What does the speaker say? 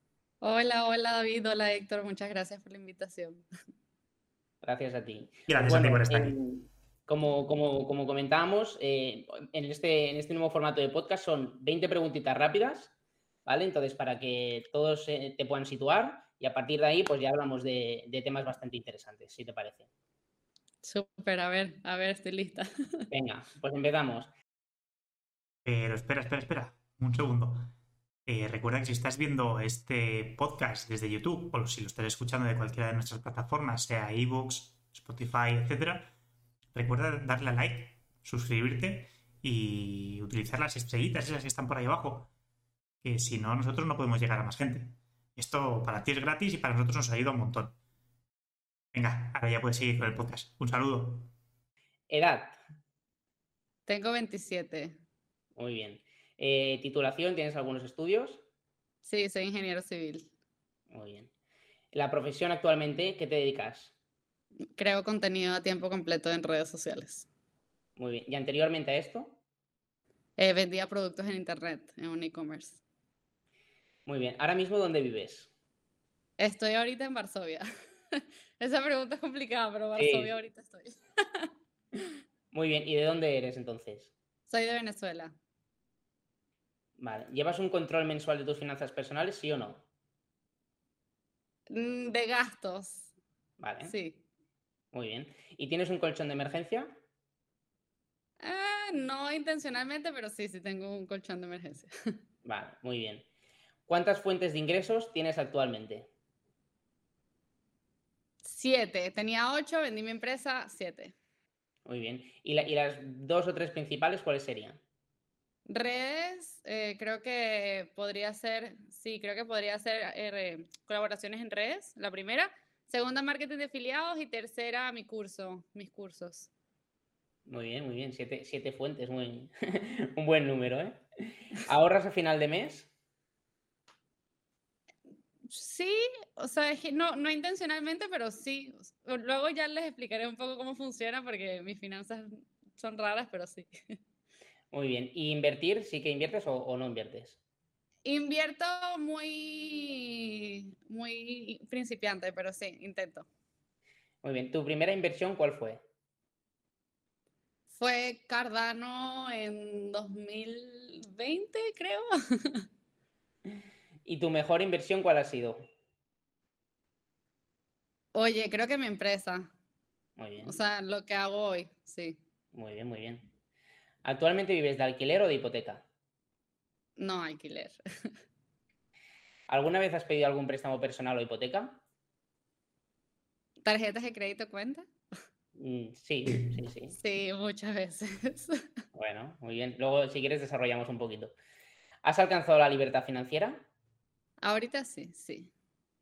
Hola, hola David, hola Héctor, muchas gracias por la invitación. Gracias a ti. Gracias a ti por estar aquí. Como, como, como comentábamos, eh, en, este, en este nuevo formato de podcast son 20 preguntitas rápidas, ¿vale? Entonces, para que todos eh, te puedan situar y a partir de ahí, pues ya hablamos de, de temas bastante interesantes, si te parece. Súper, a ver, a ver, estoy lista. Venga, pues empezamos. Pero espera, espera, espera, un segundo. Eh, recuerda que si estás viendo este podcast desde YouTube o si lo estás escuchando de cualquiera de nuestras plataformas, sea ebooks, Spotify, etcétera, recuerda darle a like, suscribirte y utilizar las estrellitas esas que están por ahí abajo, que si no, nosotros no podemos llegar a más gente. Esto para ti es gratis y para nosotros nos ha ayuda un montón. Venga, ahora ya puedes seguir con el podcast. Un saludo. Edad. Tengo 27. Muy bien. Eh, titulación, ¿tienes algunos estudios? Sí, soy ingeniero civil. Muy bien. La profesión actualmente, ¿qué te dedicas? Creo contenido a tiempo completo en redes sociales. Muy bien. ¿Y anteriormente a esto? Eh, vendía productos en internet, en un e-commerce. Muy bien. ¿Ahora mismo dónde vives? Estoy ahorita en Varsovia. Esa pregunta es complicada, pero Varsovia ahorita estoy. Muy bien. ¿Y de dónde eres entonces? Soy de Venezuela. Vale. ¿Llevas un control mensual de tus finanzas personales, sí o no? Mm, de gastos. Vale. Sí. Muy bien. ¿Y tienes un colchón de emergencia? Ah, no intencionalmente, pero sí, sí tengo un colchón de emergencia. Vale, muy bien. ¿Cuántas fuentes de ingresos tienes actualmente? Siete. Tenía ocho, vendí mi empresa, siete. Muy bien. ¿Y, y las dos o tres principales cuáles serían? Redes, eh, creo que podría ser, sí, creo que podría ser eh, colaboraciones en redes, la primera. Segunda, marketing de afiliados y tercera, mi curso, mis cursos. Muy bien, muy bien. Siete, siete fuentes, muy, un buen número, ¿eh? ¿Ahorras a final de mes? Sí, o sea, no, no intencionalmente, pero sí. Luego ya les explicaré un poco cómo funciona porque mis finanzas son raras, pero sí. Muy bien. ¿Y invertir? ¿Sí que inviertes o, no inviertes? Invierto muy, muy principiante, pero sí, intento. Muy bien. ¿Tu primera inversión cuál fue? Fue Cardano en 2020, creo. ¿Y tu mejor inversión cuál ha sido? Oye, creo que mi empresa. Muy bien. O sea, lo que hago hoy, sí. Muy bien, muy bien. ¿Actualmente vives de alquiler o de hipoteca? No, alquiler. ¿Alguna vez has pedido algún préstamo personal o hipoteca? ¿Tarjetas de crédito cuenta? Mm, sí, sí, sí. Sí, muchas veces. Bueno, muy bien. Luego, si quieres, desarrollamos un poquito. ¿Has alcanzado la libertad financiera? Ahorita sí, sí.